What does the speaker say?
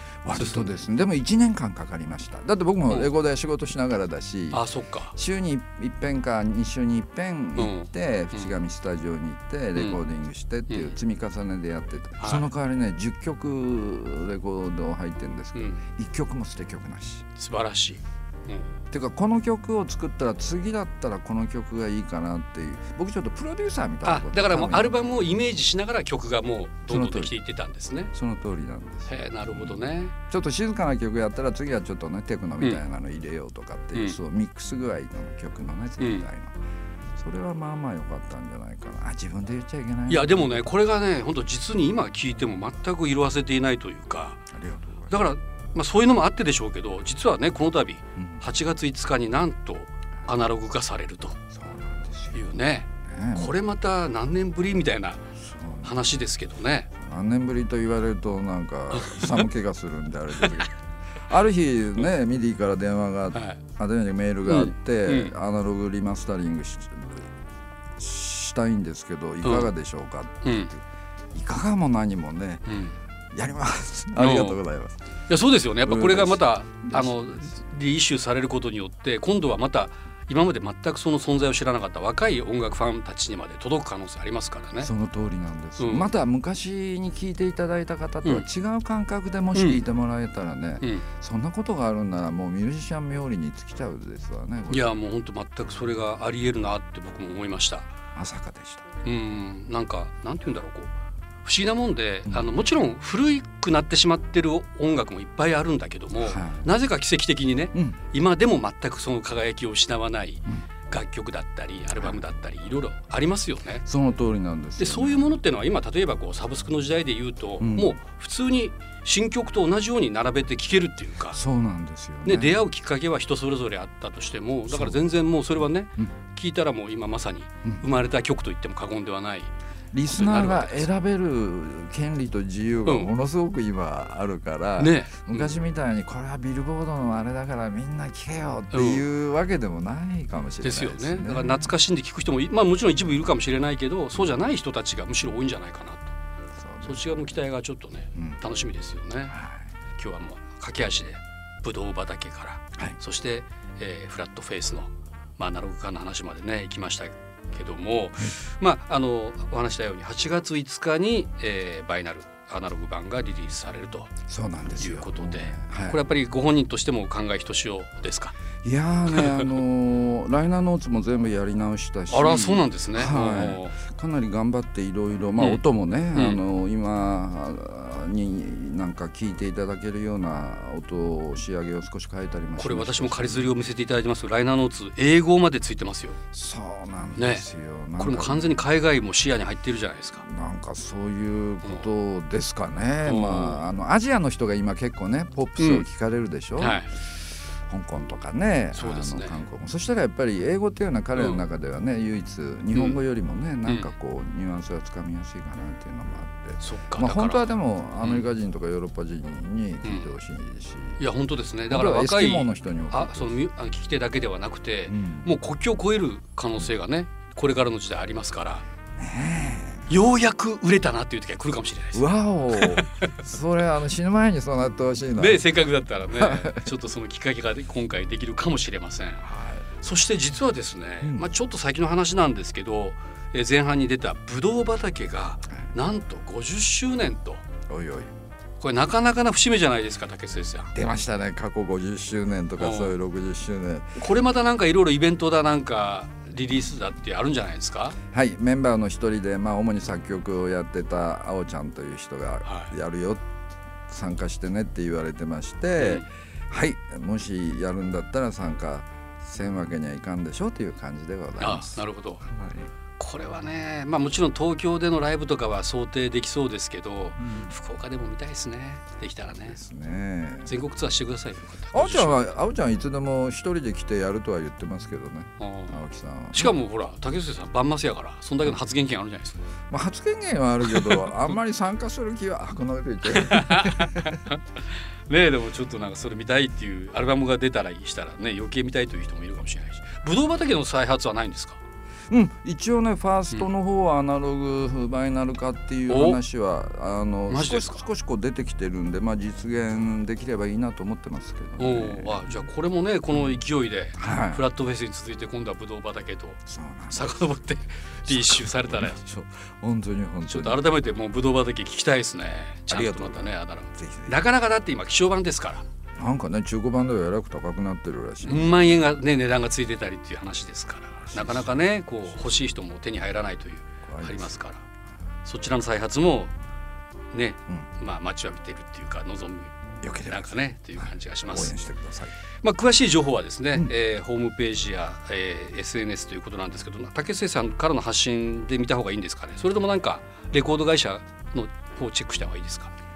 割とですねでも1年間かかりましただって僕もうんレコードや仕事しながらだし、あそっか。週に一遍か2週に一遍行って、淵上スタジオに行ってレコーディングしてっていううん積み重ねでやってて、はいその代わりね10曲レコード入ってるんですうけど、ん1曲も捨て曲なし。素晴らしい。っていうかこの曲を作ったら次だったらこの曲がいいかなっていう僕ちょっとプロデューサーみたいなあことだからもうアルババムをイメージしながら曲がもうどんどんできていってたんですね。その通りなんですよへえなるほどね。ちょっと静かな曲やったら次はちょっとねテクノみたいなの入れようとかっていう、うんそうミックス具合の曲のね全体の、それはまあまあ良かったんじゃないかなあ自分で言っちゃいけないないやでもねこれがね本当実に今聞いても全く色褪せていないというかありがとうございますだからまあそういうのもあってでしょうけど実はねこの度うん8月5日になんとアナログ化されるとそうなんですよ、いねうねこれまた何年ぶりみたいなそう話ですけどね。何年ぶりと言われるとな んか寒気がするんであれですけどある日ねミディから電話があってはいあでメールがあって、うんうんアナログリマスタリングししたいんですけどいかがでしょうか、うんいかがも何もねうんやりますありがとうございますいやそうですよねやっぱこれがまたうんあのリイシューされることによって今度はまた今まで全くその存在を知らなかった若い音楽ファンたちにまで届く可能性ありますからね。その通りなんです、うんまた昔に聞いていただいた方とは違う感覚でもしうん聞いてもらえたらね、うん、そんなことがあるんならもうミュージシャン冥利に尽きちゃうですわねこれいやもう本当全くそれがありえるなって僕も思いました。まさかでしたうんなんかなんて言うんだろうこう不思議なもんで、あのもちろん古くなってしまってる音楽もいっぱいあるんだけども、はいなぜか奇跡的にねうん今でも全くその輝きを失わないん楽曲だったりアルバムだったりいろいろありますよね。その通りなんですよね、でそういうものっていうのは今例えばこうサブスクの時代で言うと、うんもう普通に新曲と同じように並べて聴けるっていうか、そうなんですよね、ね出会うきっかけは人それぞれあったとしてもだから全然もうそれはねうん聴いたらもう今まさにうん生まれた曲と言っても過言ではないリスナーが選べる権利と自由がものすごく今あるから、ね、昔みたいにこれはビルボードのあれだからみんな聞けよっていうわけでもないかもしれないでですすよね。ね。だから懐かしんで聞く人もい、まあもちろん一部いるかもしれないけど、そうじゃない人たちがむしろ多いんじゃないかなそうと。ですそっち側の期待がちょっとね、うん楽しみですよね。はい今日はもう駆け足でブドウ畑から、はいそして、えーフラットフェイスのまあアナログ化の話までね行きましたけども、まああのお話したように8月5日に、えーバイナルアナログ版がリリースされるとそうなんですいよ。うことで、はいこれやっぱりご本人としても感慨ひとしおですか。いやーね、あのーライナーノーツも全部やり直したしあらそうなんですね。はいもうかなり頑張っていろいろ、まあ、うん音もね、んあの今になんか聞いていただけるような音を仕上げを少し変えたりもしましたこれ私も仮釣りを見せていただいてますライナーノーツ英語までついてますよそうなんですよ、なんかこれも完全に海外も視野に入ってるじゃないですかなんかそういうことですかね、うんまああのアジアの人が今結構ねポップスを聞かれるでしょ、はい香港とかねそうですねあの韓国もそしたらやっぱり英語っていうのは彼らの中ではね、唯一日本語よりもね、なんかこうニュアンスがつかみやすいかなっていうのもあって、そっかまだあ、から、本当はでもアメリカ人とかヨーロッパ人に聞いてほしいし、いや本当ですねだあかとらはエス若キいモの人にも聞いてあほしいそのみあの聞き手だけではなくて、うんもう国境を越える可能性がねこれからの時代ありますから、ようやく売れたなっていう時が来るかもしれないですわおそれあの死ぬ前にそうなってほしいな、ねせっかくだったらねちょっとそのきっかけがね今回できるかもしれませんはいそして実はですね、うんまあ、ちょっと先の話なんですけど、えー前半に出たブドウ畑がなんと50周年とおいおいこれなかなかな節目じゃないですか竹内先生出ましたね過去50周年とうかんそういう60周年これまたなんかいろいろイベントだなんかリリースだってあるんじゃないですかはいメンバーの一人で、まあ、主に作曲をやってたあおちゃんという人がはいやるよ、参加してねって言われてまして、うんはいもしやるんだったら参加せんわけにはいかんでしょうという感じでございあます。なるほどはいこれはねまあもちろん東京でのライブとかは想定できそうですけど福岡でも見たいですねできたらねですね。全国ツアーしてくださいよかったらあおちゃんはあおちゃんいつでも一人で来てやるとは言ってますけどねうん青木さんは。しかもほら竹内さんバンマスやからそんだけの発言権あるじゃないですかまあ、発言権はあるけど あんまり参加する気はあこんなこと言ってるねえでもちょっとなんかそれ見たいっていうアルバムが出たらしたらね余計見たいという人もいるかもしれないしブドウ畑の再発はないんですかうん一応ねファーストの方はアナログフバイナル化っていうお話はあのマジで少すしか少しこう出てきてるんで、まあ、実現できればいいなと思ってますけおど、ね、おあじゃあこれもねこの勢いではいフラットフェイスに続いて今度はブドウ畑とそうなんです遡ってリッシュされたらちょ本当に本ちょっ当にと改めてもうブドウ畑聞きたいですねちゃあんりがととうまたねあだ名ぜひぜなかなかだって今希少版ですからひなんかね中古版ではえらく高くなってるらしい、うん万円がね値段がついてたりっていう話ですからなかなかねこう欲しい人も手に入らないという怖いですありますからそちらの再発もね、うまあ待ちわびてるっていうか望むよけれなんばかねという感じがしま応す援。してくださいまあ詳しい情報はですね、えーホームページや、えー SNS ということなんですけど、竹末さんからの発信で見た方がいいんですかね。それともなんかレコード会社の方をチェックした方がいいですか。